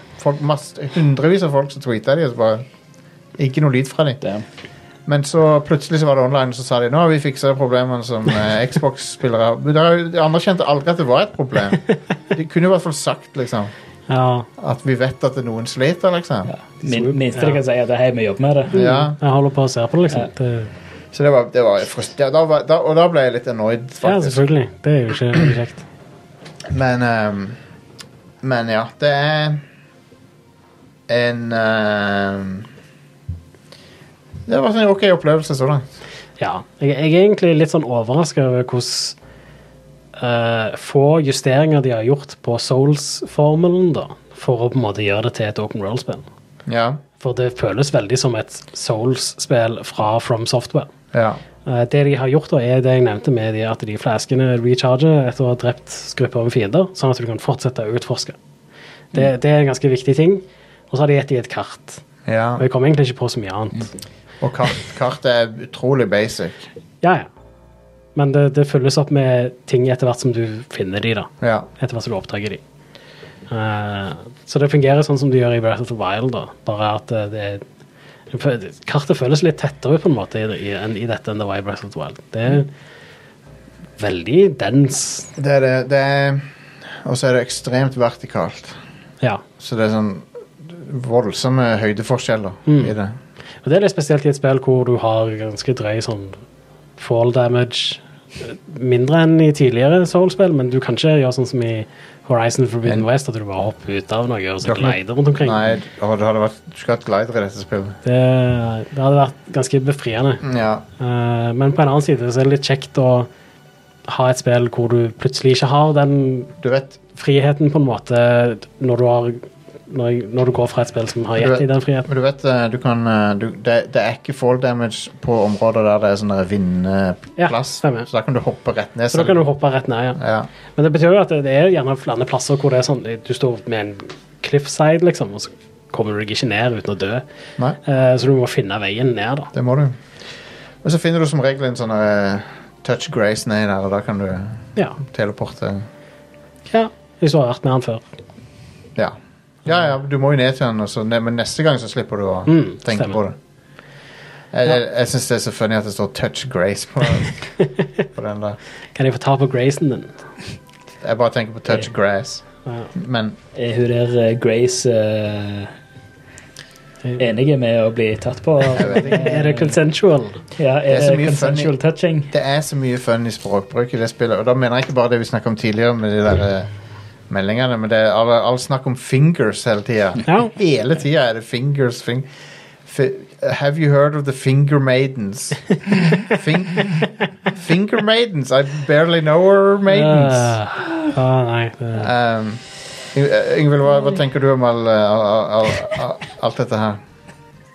folk, masse, hundrevis av folk som tweeta de, og så bare Ikke noe lyd fra de. Damn. Men så plutselig så var det online, og så sa de nå har vi fiksa problemene som eh, Xbox-spillere har. Men det har jo- De anerkjente aldri at det var et problem. De kunne i hvert fall sagt liksom ja. at vi vet at noen sliter, liksom. Min, minste de kan si, er at hei, vi jobber med det. Ja. Jeg holder på å se på det, liksom. Det, Mm. Så det var, det var frustrerende. Da var, da, og da ble jeg litt annoyed, ja, altså. faktisk. selvfølgelig. Det er jo ikke veldig kjekt. men, ehm, men ja, det er en ehm, Det var en ok opplevelse så langt. Ja. Jeg, jeg er egentlig litt sånn overraska over hvordan eh, få justeringer de har gjort på Souls-formelen, da, for å på en måte gjøre det til et open world-spill. Ja. For det føles veldig som et Souls-spill fra From Software. ja. Eh, Det de har gjort, da, er det jeg nevnte med de, at de flaskene recharger etter å ha drept grupper med fiender, sånn at du kan fortsette å utforske. Det, det er en ganske viktig ting. Og så har de gitt dem et kart. Ja. Og jeg kom egentlig ikke på så mye annet. Og kart, kartet er utrolig basic. Ja, ja. Men det, det fylles opp med ting etter hvert som du finner de, da. Ja. Etter hvert som du oppdager de. Eh, så det fungerer sånn som de gjør i Breath of the Wild, da. Bare at eh, det er det fø- Kartet føles litt tettere på en måte i, i, enn i dette enn det var i Breath of the Wild. Det er veldig dens. Det er det. det er, og så er det ekstremt vertikalt. Ja. Så det er sånn voldsomme høydeforskjeller Mm. i det. Og det er litt spesielt i et spill hvor du har ganske drøy sånn fall damage. eh, Mindre enn i tidligere Soul-spill, men du kan ikke gjøre sånn som i Horizon Forbidden En- West, at du bare hopper ut av noe og så Dere- glider rundt omkring. Nei, å, det hadde vært, du skulle hatt glider i dette spillet. Det, det hadde vært ganske befriende. Ja. Eh, men på en annen side så er det litt kjekt å ha et spill hvor du plutselig ikke har den Du vet, friheten, på en måte, når du, har, når, jeg- når du går fra et spill som har gitt deg den friheten. men du vet eh, du kan, eh, du, det, det er ikke fall damage på områder der det er sånn der Ja, vindplass. stemmer. så da kan du hoppe rett ned. Så da kan du hoppe rett ned, ja. Ja. Men det betyr jo at det det er gjerne flere plasser hvor det er sånn du står med en cliffside, liksom, og så kommer du deg ikke ned uten å dø. Nei, Eh, så du må finne veien ned, da. det må du. Og så finner du som regel en sånn eh, touch grace ned der, og da kan du Ja. teleporte. ja. Hvis du har vært med han før. Ja. ja, ja, du må jo ned til den, og så, ne- men neste gang så slipper du å Mm, tenke stemmer. på det. Jeg, jeg, jeg syns det er så funny at det står 'touch grace' på, på den der. Kan jeg få ta på Grayson din? Jeg bare tenker på 'touch grass'. Ja. Men Er hun der eh, Grace eh, enig med å bli tatt på? jeg vet ikke. Eh, Er det consensual? Ja, Det er er så det mye consensual touching? Det er så mye fun i språkbruk i det spillet, og da mener jeg ikke bare det vi snakket om tidligere med de der eh, meldingene, men det er all, all snakk om fingers hele tida. Ja. Hele tida er det fingers fing, fi, Have you heard of the finger maidens? Fing, finger maidens? I barely know her maidens. Ja. Eh, Ah, nei. Det, Um, Yng- eh, Yngvild, hva, hva tenker du om all, eh, all, all, all, alt dette her?